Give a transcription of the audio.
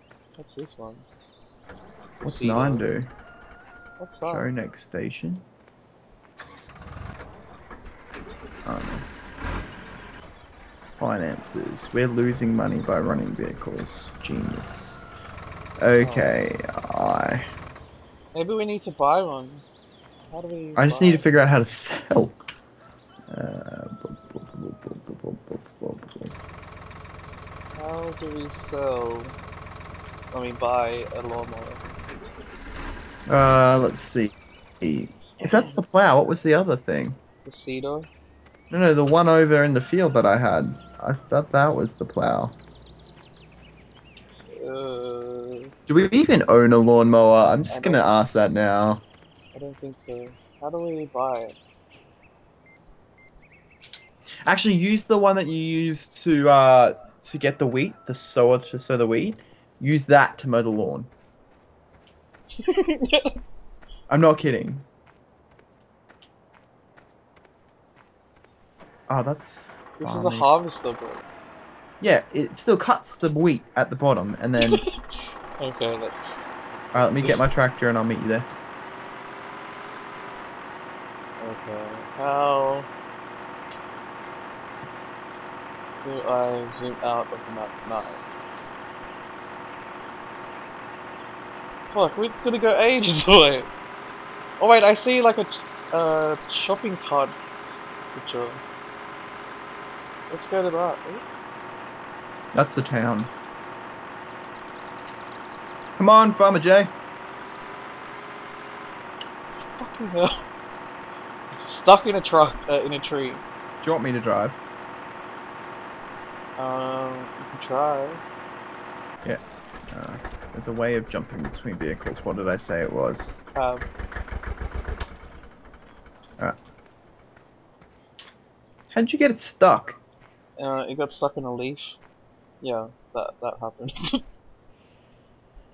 What's this one? What's Seat nine do? What's Show next station. Oh no. Finances. We're losing money by running vehicles. Genius. Okay, I. Maybe we need to buy one. How do we? I just buy need to figure out how to sell. Uh, How do we sell? I mean, buy a lawnmower. uh, let's see. If that's the plow, what was the other thing? The seeder. No, no, the one over in the field that I had. I thought that was the plow. Uh, Do we even own a lawnmower? I'm just gonna ask that now. I don't think so. How do we buy it? Actually, use the one that you used to uh to get the wheat, the sower to sow the wheat. Use that to mow the lawn. I'm not kidding. Oh, that's. This is a harvester, bro. Yeah, it still cuts the wheat at the bottom, and then. Okay, let's. Alright, let me get my tractor and I'll meet you there. Okay, how do I zoom out of the map now? Fuck, we're gonna go ages away. Oh wait, I see like a uh, shopping cart picture. Let's go to that. That's the town. Come on, Farmer J. Fucking hell. I'm stuck in a truck, uh, in a tree. Do you want me to drive? Um, you can try. Uh, there's a way of jumping between vehicles. What did I say it was? Cab. How'd you get it stuck? Uh, it got stuck in a leaf. Yeah, that that happened.